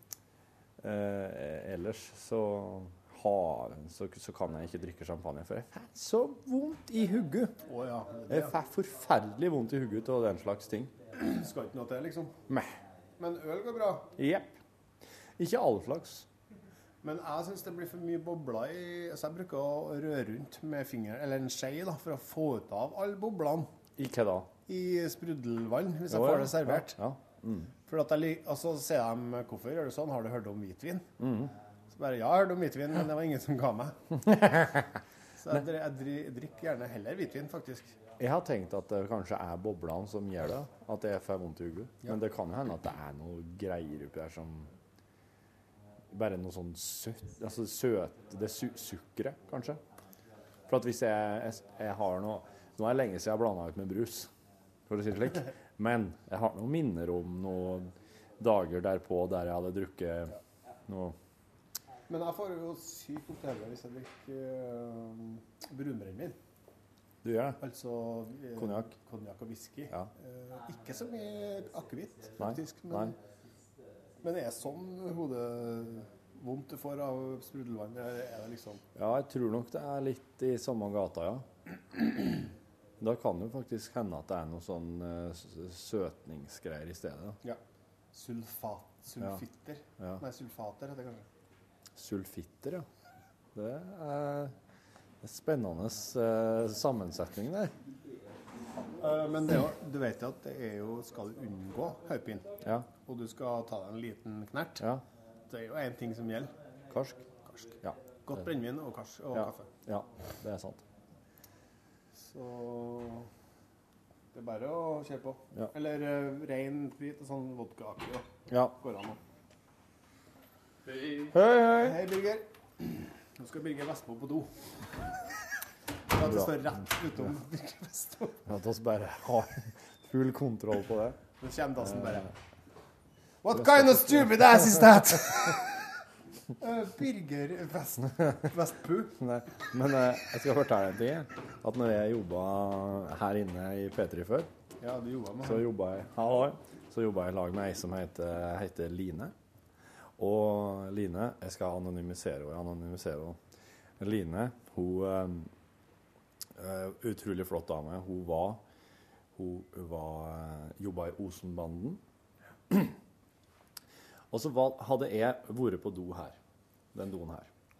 eh, ellers så, har, så, så kan jeg ikke drikke champagne, for jeg får så vondt i hugget. Å ja. Det, Jeg får forferdelig vondt i hugget av den slags ting. det skal ikke noe til, liksom. Meh. Men øl går bra. Jepp. Ikke all slags. Men jeg syns det blir for mye bobler i Så jeg bruker å røre rundt med fingeren, eller en skje, da, for å få ut av alle boblene I hva da? i sprudelvann, hvis jeg Jo, ja, får det servert. Ja. ja. Mm. For at jeg lik- Og så sier de 'Hvorfor gjør du sånn? Har du hørt om hvitvin?' Mm. Så bare 'Ja, jeg hørte om hvitvin, men det var ingen som ga meg'. Så jeg, dri, jeg, dri, drikker gjerne heller hvitvin, faktisk. Jeg har tenkt at det kanskje er boblene som gjør det, at jeg får vondt i hodet. Men det kan jo hende at det er noe greier oppi her som Bare noe sånn søtt Altså søt Det su sukkeret, kanskje. For at hvis jeg, jeg, jeg har noe Nå er det lenge siden jeg har blanda ut med brus, for å si det slik. Men jeg har noen minner om noen dager derpå der jeg hadde drukket noe Men jeg får jo sykt opp til hodet hvis jeg drikker øh, brunbrennevin. Du gjør det? Altså øh, Konjakk. konjakk og whisky. Ja. Eh, ikke så mye akevitt, Nei, faktisk. nei. Men, men er sånn hodevondt du får av sprudelvann? eller Er det liksom Ja, jeg tror nok det er litt i samme gata, ja. Da kan det jo faktisk hende at det er noe sånn eh, s- søtningsgreier i stedet. da. Ja. Sulfat, sulfitter. Ja. Nei, sulfater heter det kanskje. Sulfitter, ja. Det er en spennende eh, sammensetning der. Eh, Men det er jo, du vet jo at det er jo Skal du unngå hodepine, Ja. og du skal ta deg en liten knert, Ja. det er jo én ting som gjelder. Karsk. Ja. Godt Det- brennevin og, kars, og ja. kaffe. Ja, det er sant. Så det er bare å kjøre på. Ja. Eller eh, rein sprit og sånn vodkaaktig. da. Ja. Går an, da. Hei, hei. Hei, Birger. Nå skal Birger Vestmo på do. For at det Bra. står rett utom Birger Vestmo. At oss bare har full kontroll på det. Nå kommer dassen bare. Eh, What kind of stupid ass is that? Eh, Birger Vest... Vestpu. Nei, men eh, jeg skal fortelle en ting. jeg. At når jeg jobba her inne i P3 før, Ja, du jobba med så han. jobba jeg Halloi. Så jobba jeg i lag med ei som heter, heter Line. Og Line Jeg skal anonymisere henne. jeg anonymiserer henne. Line, hun eh, eh, Utrolig flott dame. Hun var Hun var jobba i Osenbanden. Og så var, hadde jeg vært på do her. Den doen her.